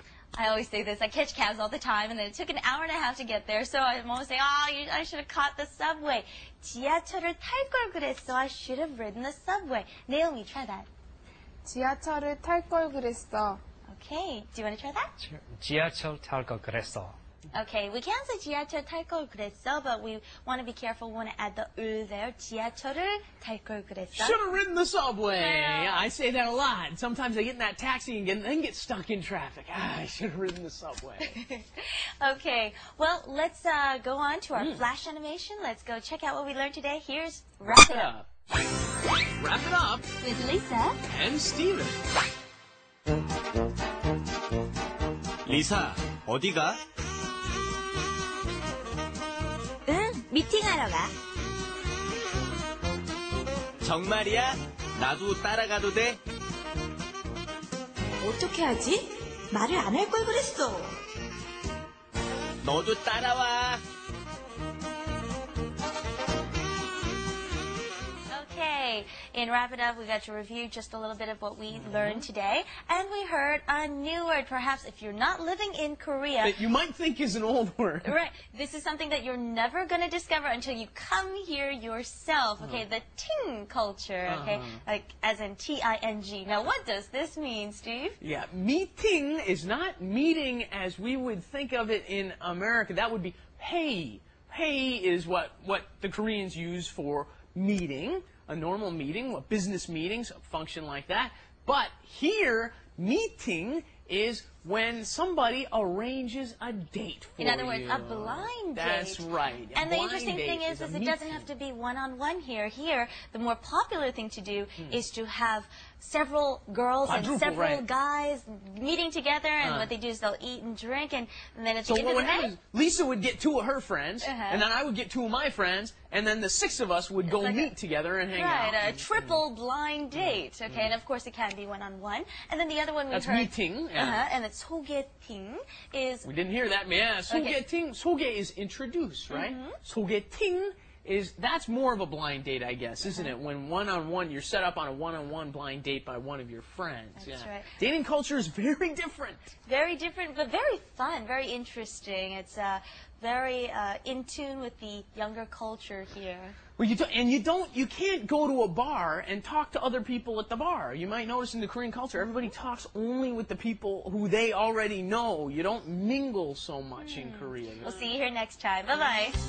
I always say this, I catch cabs all the time, and it took an hour and a half to get there, so I'm always saying, oh, you, I should have caught the subway. 지하철을 탈걸 그랬어. I should have ridden the subway. Naomi, try that. 지하철을 탈 걸 그랬어. Okay, do you want to try that? 지하철 탈 걸 그랬어. Okay, we can say 지하철 탈 걸 그랬어, but we want to be careful. We want to add the 을 there. 지하철을 탈 걸 그랬어. Should have ridden the subway. Yeah, I say that a lot. Sometimes I get in that taxi and get, then get stuck in traffic. Ah, I should have ridden the subway. okay, well, let's uh, go on to our mm. flash animation. Let's go check out what we learned today. Here's Wrap It Up. Wrap It Up with Lisa and Steven. Lisa, 어디가? 미팅하러 가. 정말이야? 나도 따라가도 돼? 어떻게 하지? 말을 안 할 걸 그랬어. 너도 따라와. In Wrap It Up, we got to review just a little bit of what we learned today. And we heard a new word. Perhaps if you're not living in Korea, That you might think is an old word. Right. This is something that you're never going to discover until you come here yourself. Okay, the ting culture. Okay, Uh-huh. like as in T I N G. Now, what does this mean, Steve? Yeah, meeting is not meeting as we would think of it in America. That would be hey. Hey is what, what the Koreans use for meeting, a normal meeting, what business meeting, meetings function like that. But here, meeting is when somebody arranges a date for you. In other words, you. a blind date. That's right. A And the interesting thing is, a is it doesn't have to be one-on-one here. Here, the more popular thing to do Hmm. is to have several girls and several right. guys meeting together, and Uh. what they do is they'll eat and drink, and, and then at So the end what of would the happen night, is Lisa would get two of her friends, Uh-huh. and then I would get two of my friends, and then the six of us would go like a- meet together and hang Right, out. a triple blind date. Okay, and of course it can be one on one. And then the other one we That's heard. meeting, yeah. Uh-huh, and it's 소개팅 is. We didn't hear that, man. 소개팅, okay. 소개 is introduce, right? Mm -hmm. 소개팅 is that's more of a blind date, I guess, isn't it? When one on one, you're set up on a one on one blind date by one of your friends. That's yeah. right. Dating culture is very different. Very different, but very fun, very interesting. It's uh, very uh, in tune with the younger culture here. Well, you don't, and you don't, you can't go to a bar and talk to other people at the bar. You might notice in the Korean culture, everybody talks only with the people who they already know. You don't mingle so much in Korea. We'll see you here next time. Bye bye.